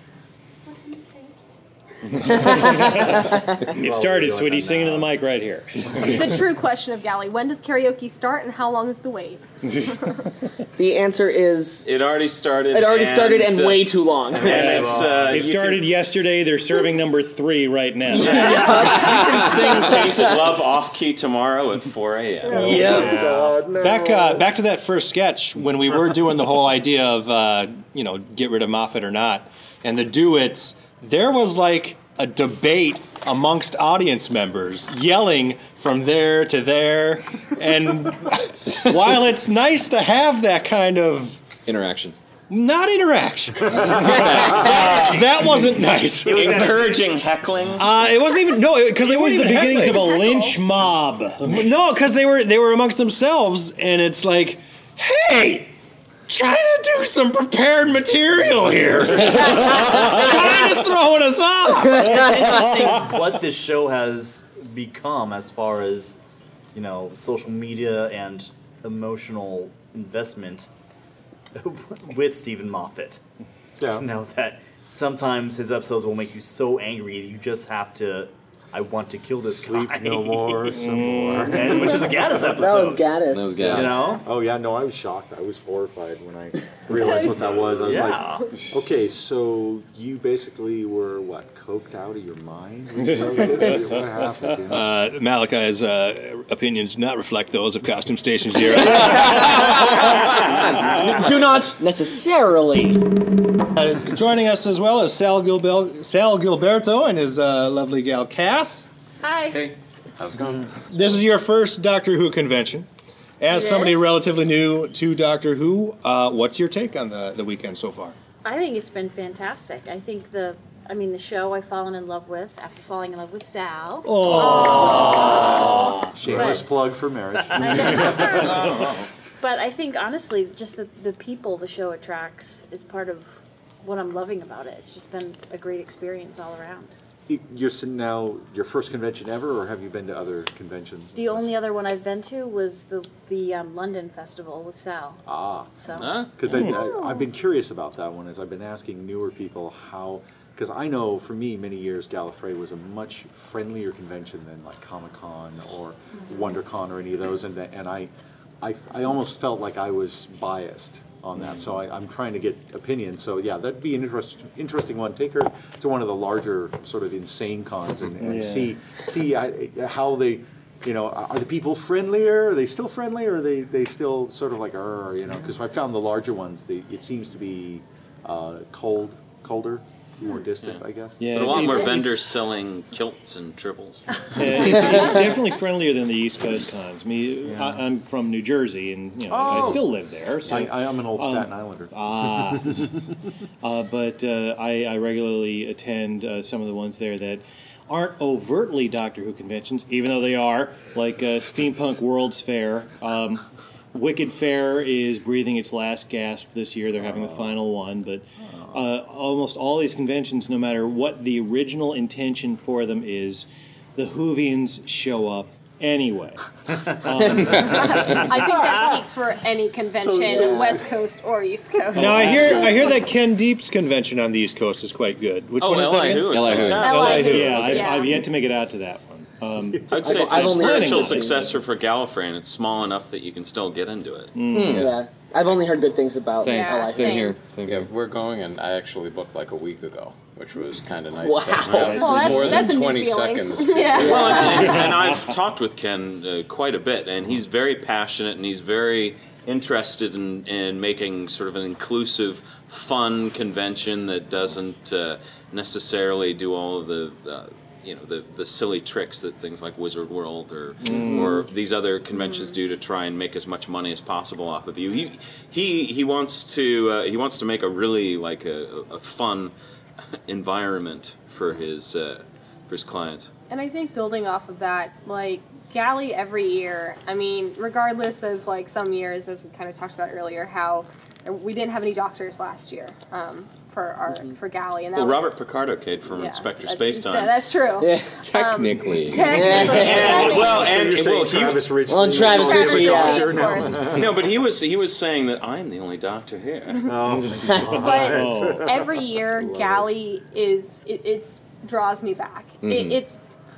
It started, doing sweetie. that Singing to the mic right here. the true question of Galley: When does karaoke start, and how long is the wait? The answer is It already started. it already started and uh, way too long. And it's, uh, It you started yesterday. They're serving number three right now. can sing Tainted Love off key tomorrow at 4 a.m. yeah. God, no. Back uh, back to that first sketch when we were doing the whole idea of uh, you know get rid of Moffat or not, and the duets. There was like a debate amongst audience members, yelling from there to there, and while it's nice to have that kind of Interaction. not interaction, that, that wasn't nice. It was Encouraging heckling. Uh, it wasn't even no, because they It was the even beginnings of a lynch mob. No, because they were they were amongst themselves, and it's like, hey, trying to do some prepared material here, kind of throwing us off. interesting what this show has become as far as you know social media and emotional investment with Steven Moffat. Yeah. You know that sometimes his episodes will make you so angry that you just have to. I want to kill this Sleep guy. no more, some more. And, which is a Gatiss episode. That was Gatiss. That was Gatiss. You know. Oh yeah, no, I was shocked. I was horrified when I realized what that was. I was Yeah. like, okay, so you basically were what, coked out of your mind? when you wrote this? what happened? you know? Uh, Malachi's uh, opinions do not reflect those of Costume Station Zero. Do not necessarily. Uh, joining us as well is Sal, Gilbel- Sal Gilberto and his uh, lovely gal Kath. Hi. Hey, how's it going? This is your first Doctor Who convention. As It somebody is. relatively new to Doctor Who, uh, what's your take on the, the weekend so far? I think it's been fantastic. I think the, I mean, the show I've fallen in love with after falling in love with Sal. Oh, shameless but- plug for marriage. But I think honestly, just the, the people the show attracts is part of what I'm loving about it. It's just been a great experience all around. You- You're now your first convention ever, or have you been to other conventions? The only other one I've been to was the the um, London festival with Sal. Ah, So Huh? because I've been curious about that one as I've been asking newer people how. Because I know for me, many years Gallifrey was a much friendlier convention than like Comic Con or WonderCon or any of those, and and I, I, I almost felt like I was biased on that. So I, I'm trying to get opinions. So yeah, that'd be an interest, interesting one. Take her to one of the larger sort of insane cons and, and Yeah. see see how they you know, are the people friendlier? Are they still friendly, or are they they still sort of like, you know? Because I found the larger ones, the, it seems to be uh, cold, colder, more distant, I guess. Yeah, But a lot more it's- vendors selling kilts and tribbles. Yeah, it's, it's definitely friendlier than the East Coast cons. Me, I, I'm from New Jersey, and you know I Oh. still live there. So I, I am an old um, Staten Islander. Ah, uh, but uh, I, I regularly attend uh, some of the ones there that aren't overtly Doctor Who conventions, even though they are, like uh, Steampunk World's Fair. Um, Wicked Faire is breathing its last gasp this year. They're having the final one, but uh, almost all these conventions, no matter what the original intention for them is, the Whovians show up anyway. I think that speaks for any convention, West Coast or East Coast. Now I hear I hear that Ken Deep's convention on the East Coast is quite good. Which Oh, one is that LI again? Who is LI Who. fantastic. LI Who. Yeah, I've, Yeah. I've yet to make it out to that one. Um, I'd say it's I've a only heard spiritual good things. successor for Gallifrey, and it's small enough that you can still get into it. Yeah. I've only heard good things about Same, Yeah, LI. same same. here. Same Yeah, here. we're going, and I actually booked like a week ago, which was kind of nice. Wow. to Well, that's- more that's a than new 20 feeling. seconds. To Yeah. Well, and, and, and I've talked with Ken uh, quite a bit, and he's very passionate and he's very interested in, in making sort of an inclusive, fun convention that doesn't uh, necessarily do all of the. Uh, you know the, the silly tricks that things like Wizard World or or these other conventions do to try and make as much money as possible off of you. He he he wants to uh, he wants to make a really like a, a fun environment for his uh, for his clients. And I think building off of that, like Galley every year, I mean, regardless of like some years, as we kind of talked about earlier, how we didn't have any doctors last year um, for our mm-hmm. for Galley, and that Well, was, Robert Picardo came from yeah, Inspector Spacetime. Yeah, that's true. Yeah. Um, technically. Technically, And, technically. well, and you're saying well, he, Travis Ridgely Well, is Travis the only doctor yeah, now? of course. no, but he was he was saying that I'm the only doctor here. Mm-hmm. Oh, but Oh. every year galley is it it's draws me back it, mm-hmm. it's